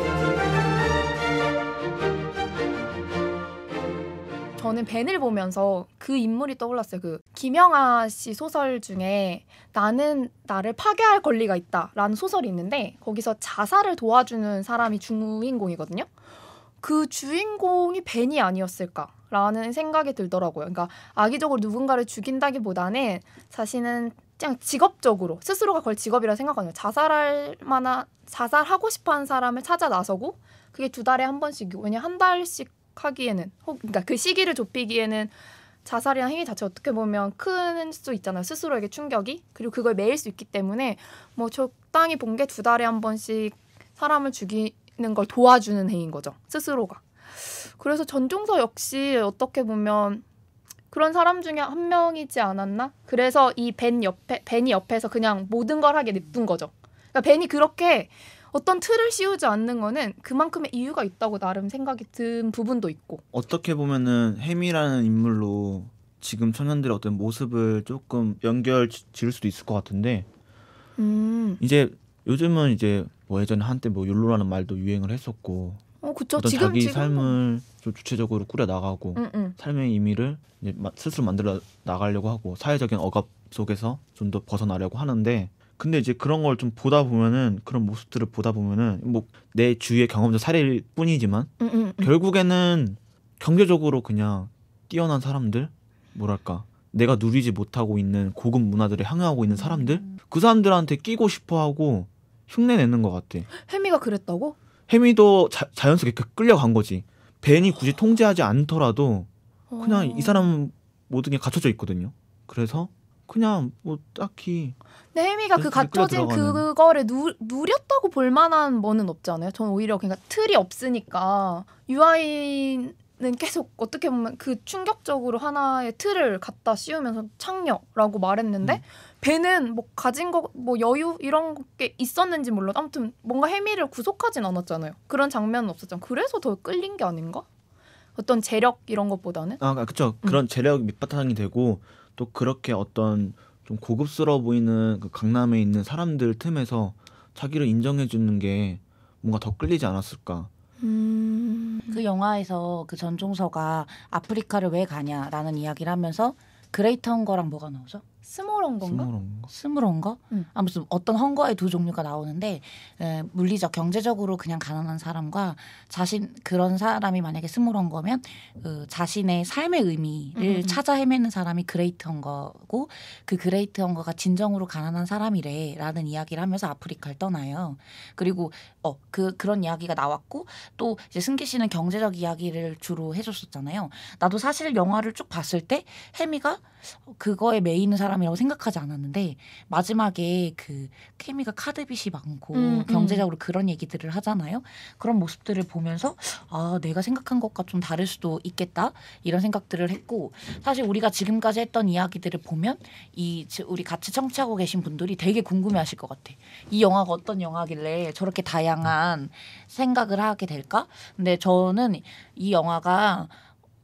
저는 벤을 보면서 그 인물이 떠올랐어요. 그 김영하 씨 소설 중에 나는 나를 파괴할 권리가 있다라는 소설이 있는데 거기서 자살을 도와주는 사람이 주인공이거든요. 그 주인공이 벤이 아니었을까라는 생각이 들더라고요. 그러니까 악의적으로 누군가를 죽인다기보다는 자신은 그냥 직업적으로 스스로가 그걸 직업이라 생각하는. 자살할 만한 자살하고 싶어하는 사람을 찾아 나서고 그게 두 달에 한 번씩이고 왜냐 한 달씩 하기에는 혹 그러니까 그 시기를 좁히기에는 자살이란 행위 자체 어떻게 보면 큰 수 있잖아요. 스스로에게 충격이. 그리고 그걸 매일 수 있기 때문에 뭐 적당히 본 게 두 달에 한 번씩 사람을 죽이는 걸 도와주는 행위인 거죠. 스스로가. 그래서 전종서 역시 어떻게 보면 그런 사람 중에 한 명이지 않았나? 그래서 이 벤 옆에 벤이 옆에서 그냥 모든 걸 하게 냅둔 거죠. 그러니까 벤이 그렇게 어떤 틀을 씌우지 않는 거는 그만큼의 이유가 있다고 나름 생각이 든 부분도 있고. 어떻게 보면은 햄이라는 인물로 지금 청년들의 어떤 모습을 조금 연결 지- 지을 수도 있을 것 같은데 음, 이제 요즘은 이제 뭐 예전에 한때 뭐 욜로라는 말도 유행을 했었고 어 그쵸. 어떤 지금 자기 지금 삶을 좀 주체적으로 꾸려 나가고 응, 응. 삶의 의미를 이제 마- 스스로 만들어 나가려고 하고 사회적인 억압 속에서 좀 더 벗어나려고 하는데 근데 이제 그런 걸 좀 보다 보면은 그런 모습들을 보다 보면은 뭐 내 주위의 경험적 사례일 뿐이지만 응, 응, 응. 결국에는 경제적으로 그냥 뛰어난 사람들 뭐랄까 내가 누리지 못하고 있는 고급 문화들을 향유하고 있는 사람들 그 사람들한테 끼고 싶어하고 흉내내는 것 같아. 혜미가 그랬다고? 해미도 자, 자연스럽게 그 끌려간 거지. 벤이 굳이 통제하지 않더라도 그냥 어. 이 사람은 모든 게 갖춰져 있거든요. 그래서 그냥 뭐 딱히 근데 혜미가 그 갖춰진. 그거를 누, 누렸다고 볼 만한 뭐는 없지 않아요? 저는 오히려 그러니까 틀이 없으니까 유아인은 계속 어떻게 보면 그 충격적으로 하나의 틀을 갖다 씌우면서 창녀라고 말했는데 음. 배는 뭐 가진 거 뭐 여유 이런 게 있었는지 몰라도 아무튼 뭔가 혜미를 구속하진 않았잖아요. 그런 장면은 없었잖아요. 그래서 더 끌린 게 아닌가? 어떤 재력 이런 것보다는 아 그쵸 음. 그런 재력 밑바탕이 되고 또 그렇게 어떤 좀 고급스러워 보이는 그 강남에 있는 사람들 틈에서 자기를 인정해 주는 게 뭔가 더 끌리지 않았을까. 음... 그 영화에서 그 전종서가 아프리카를 왜 가냐라는 이야기를 하면서 그레이트 헝거랑 뭐가 나오죠? 스몰한 건가? 스물한 거. 스물 헝거? 음. 아무튼 어떤 헝거의 두 종류가 나오는데 에, 물리적 경제적으로 그냥 가난한 사람과 자신 그런 사람이 만약에 스물 헝거면 그 자신의 삶의 의미를 음, 음, 음. 찾아 헤매는 사람이 그레이트 헝거고 그 그레이트 헝거가 진정으로 가난한 사람이래라는 이야기를 하면서 아프리카를 떠나요. 그리고 어 그 그런 이야기가 나왔고 또 이제 승기 씨는 경제적 이야기를 주로 해줬었잖아요. 나도 사실 영화를 쭉 봤을 때 혜미가 그거에 메이는 사람 이라고 생각하지 않았는데 마지막에 그 케미가 카드빚이 많고 음, 음. 경제적으로 그런 얘기들을 하잖아요. 그런 모습들을 보면서 아 내가 생각한 것과 좀 다를 수도 있겠다 이런 생각들을 했고 사실 우리가 지금까지 했던 이야기들을 보면 이 지- 우리 같이 청취하고 계신 분들이 되게 궁금해하실 것 같아. 이 영화가 어떤 영화길래 저렇게 다양한 생각을 하게 될까? 근데 저는 이 영화가